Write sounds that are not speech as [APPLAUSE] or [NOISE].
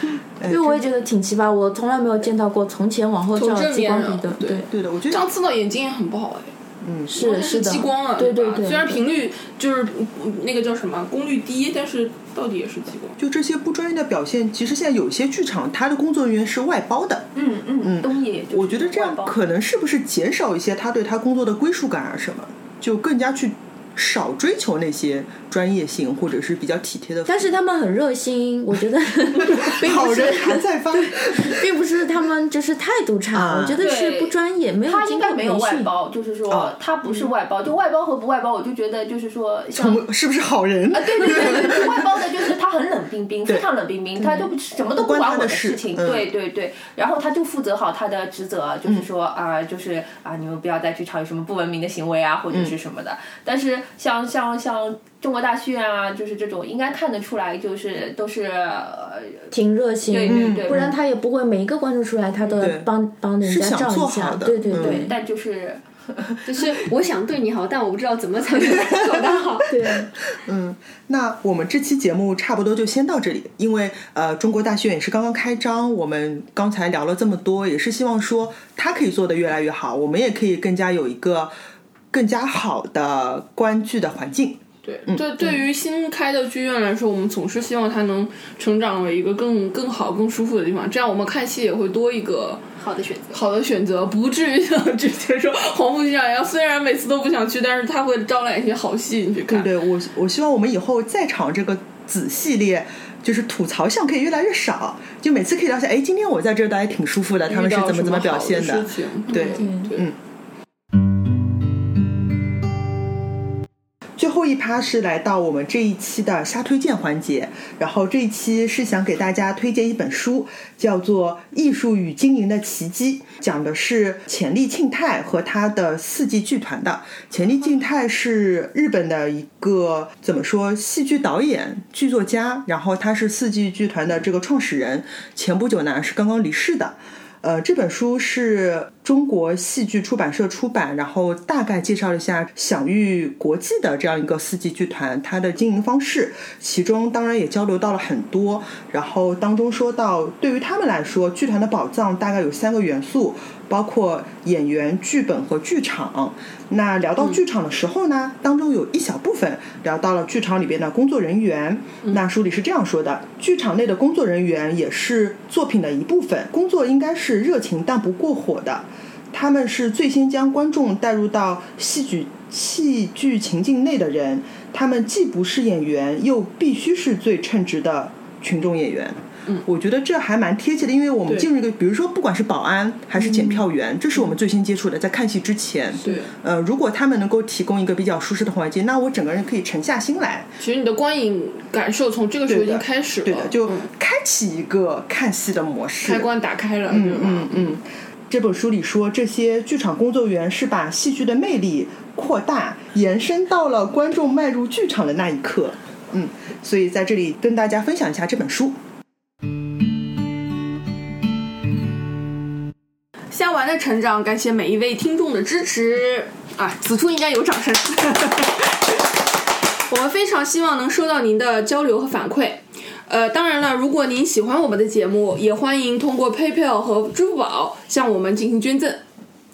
哎对，我也觉得挺奇葩，我从来没有见到过从前往后照从正激光面笔的啊，对对，对的，我觉这样得刺到眼睛也很不好哎，是是的，激光啊，对对吧对，虽然频率就是嗯那个叫什么功率低，但是到底也是激光。就这些不专业的表现，其实现在有些剧场它的工作人员是外包的，嗯嗯，东野就是我觉得这样外包可能是不是减少一些他对他工作的归属感啊什么，就更加去少追求那些专业性或者是比较体贴的服务。但是他们很热心，我觉得并好不人是还在发，并不是他们就是态度差，啊我觉得是对不专业，没有他经应过该没有培外训。包，就是说啊他不是外包，就外包和不外包，我就觉得就是说像 [LAUGHS] 我是不是好人？啊，对对对对对，外包的就是他很冷冰冰，对非常冷冰冰，他就不什么都不关管他我的的事事情，嗯对对对，然后他就负责好他的职责，就是说啊，就是啊，你们不要在职场有什么不文明的行为啊，或嗯者是什么的。但是像像像中国大剧院啊，就是这种应该看得出来，就是都是呃挺热心，对对对不然他也不会每一个观众出来，他都要对帮帮人是家想照做一下好，的对对嗯对。但就是就是我想对你好，但我不知道怎么才能 [LAUGHS] 做到好。那我们这期节目差不多就先到这里，因为呃，中国大学也是刚刚开张，我们刚才聊了这么多，也是希望说它可以做得越来越好，我们也可以更加有一个更加好的观剧的环境。对，对，对嗯于新开的剧院来说，我们总是希望它能成长为一个更更好、更舒服的地方，这样我们看戏也会多一个好的选择。好的选择，不至于像之前说黄埔剧场一样，虽然每次都不想去，但是它会招揽一些好戏你去看。对我，我希望我们以后在场这个子系列。就是吐槽项可以越来越少，就每次可以聊一下，哎，今天我在这儿倒还挺舒服的，他们是怎么怎么表现遇到什么好的事情？对，嗯。最后一趴是来到我们这一期的瞎推荐环节，然后这一期是想给大家推荐一本书，叫做《艺术与经营的奇迹》，讲的是潜力庆太和他的四季剧团的。潜力庆太是日本的一个怎么说戏剧导演、剧作家，然后他是四季剧团的这个创始人，前不久呢是刚刚离世的。呃，这本书是中国戏剧出版社出版，然后大概介绍了一下享誉国际的这样一个四季剧团它的经营方式，其中当然也交流到了很多，然后当中说到对于他们来说，剧团的宝藏大概有三个元素，包括演员、剧本和剧场。那聊到剧场的时候呢，当中有一小部分聊到了剧场里边的工作人员。那书里是这样说的：剧场内的工作人员也是作品的一部分，工作应该是热情但不过火的。他们是最先将观众带入到戏剧戏剧情境内的人，他们既不是演员，又必须是最称职的群众演员。嗯，我觉得这还蛮贴切的，因为我们对嗯进入一个，比如说不管是保安还是检票员，这是我们最先接触的，在看戏之前。对，呃，如果他们能够提供一个比较舒适的环境，那我整个人可以沉下心来。其实你的观影感受从这个时候已经开始了，对的，就嗯开启一个看戏的模式。开关打开了，对嗯吧？嗯嗯。这本书里说，这些剧场工作人员是把戏剧的魅力扩大、延伸到了观众迈入剧场的那一刻。嗯，所以在这里跟大家分享一下这本书。虾丸的成长，感谢每一位听众的支持啊！此处应该有掌声。 [LAUGHS] 我们非常希望能收到您的交流和反馈。呃，当然了，如果您喜欢我们的节目，也欢迎通过 PayPal 和支付宝向我们进行捐赠。